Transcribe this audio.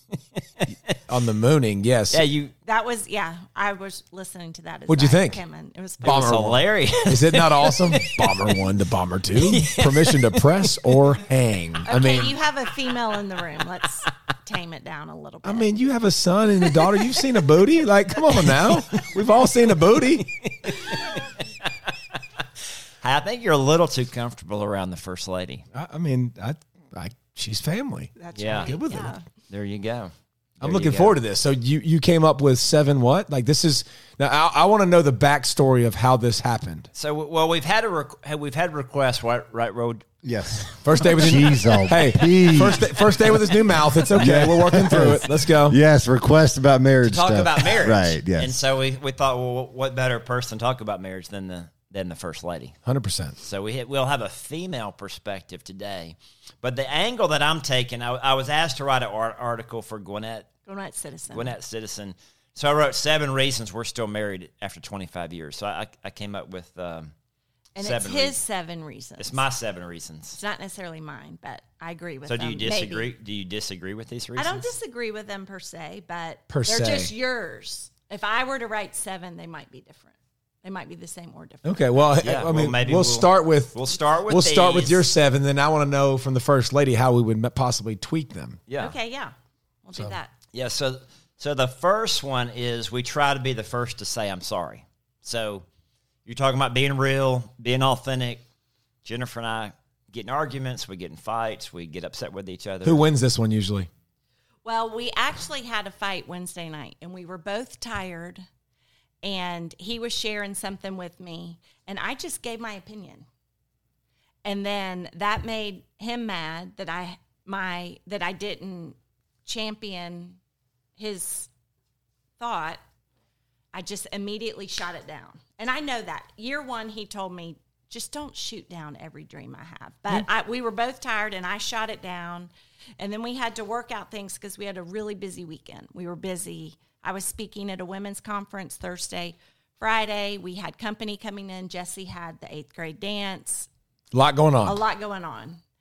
On the mooning, yes. Yeah, you. that was yeah. I was listening to that. As What'd you think? Came in. It was It was hilarious. Is it not awesome? bomber one to bomber two. Permission to press or hang. I mean, you have a female in the room. Let's tame it down a little bit. I mean, you have a son and a daughter. You've seen a booty. Like, come on now. We've all seen a booty. I think you're a little too comfortable around the first lady. I, I mean, I, I, she's family. That's yeah. right. Good with it. There you go. I'm looking go. forward to this. So you you came up with seven what? Like this is now. I, I want to know the backstory of how this happened. So, well, we've had a requ- we've had requests, right? Right, road. Yes. First day with his Jeez, oh, hey, Pete. first day, first day with his new mouth. It's okay. We're working through it. Let's go. Yes, request about marriage. Talk stuff. about marriage, Right, yes. And so we, we thought, well, what better person to talk about marriage than the than the first lady? Hundred percent. So we we'll have a female perspective today, but the angle that I'm taking, I, I was asked to write an art, article for Gwinnett Gwinnett Citizen. Gwinnett Citizen. So I wrote seven reasons we're still married after 25 years. So I, I came up with um, and seven it's his reasons. seven reasons. it's my seven reasons. It's not necessarily mine, but I agree with So them. do you disagree? Maybe. Do you disagree with these reasons? I don't disagree with them per se, but Per they're se. just yours. If I were to write seven, they might be different. They might be the same or different. Okay. Well, Yeah, I well, mean, maybe we'll, we'll- start with We'll start with we'll start with your seven. Then I want to know from the first lady how we would possibly tweak them. Yeah. Okay, yeah, we'll do that. Yeah. So so the first one is we try to be the first to say I'm sorry. So you're talking about being real, being authentic. Jennifer and I get in arguments, we get in fights, we get upset with each other. Who wins this one usually? Well, we actually had a fight Wednesday night, and we were both tired. And he was sharing something with me, and I just gave my opinion. And then that made him mad that I my that I didn't champion his thought. I just immediately shot it down. And I know that. Year one, he told me, just don't shoot down every dream I have. But mm. I, we were both tired and I shot it down. And then we had to work out things because we had a really busy weekend. We were busy. I was speaking at a women's conference Thursday. Friday, we had company coming in. Jesse had the eighth grade dance A lot going on. a lot going on.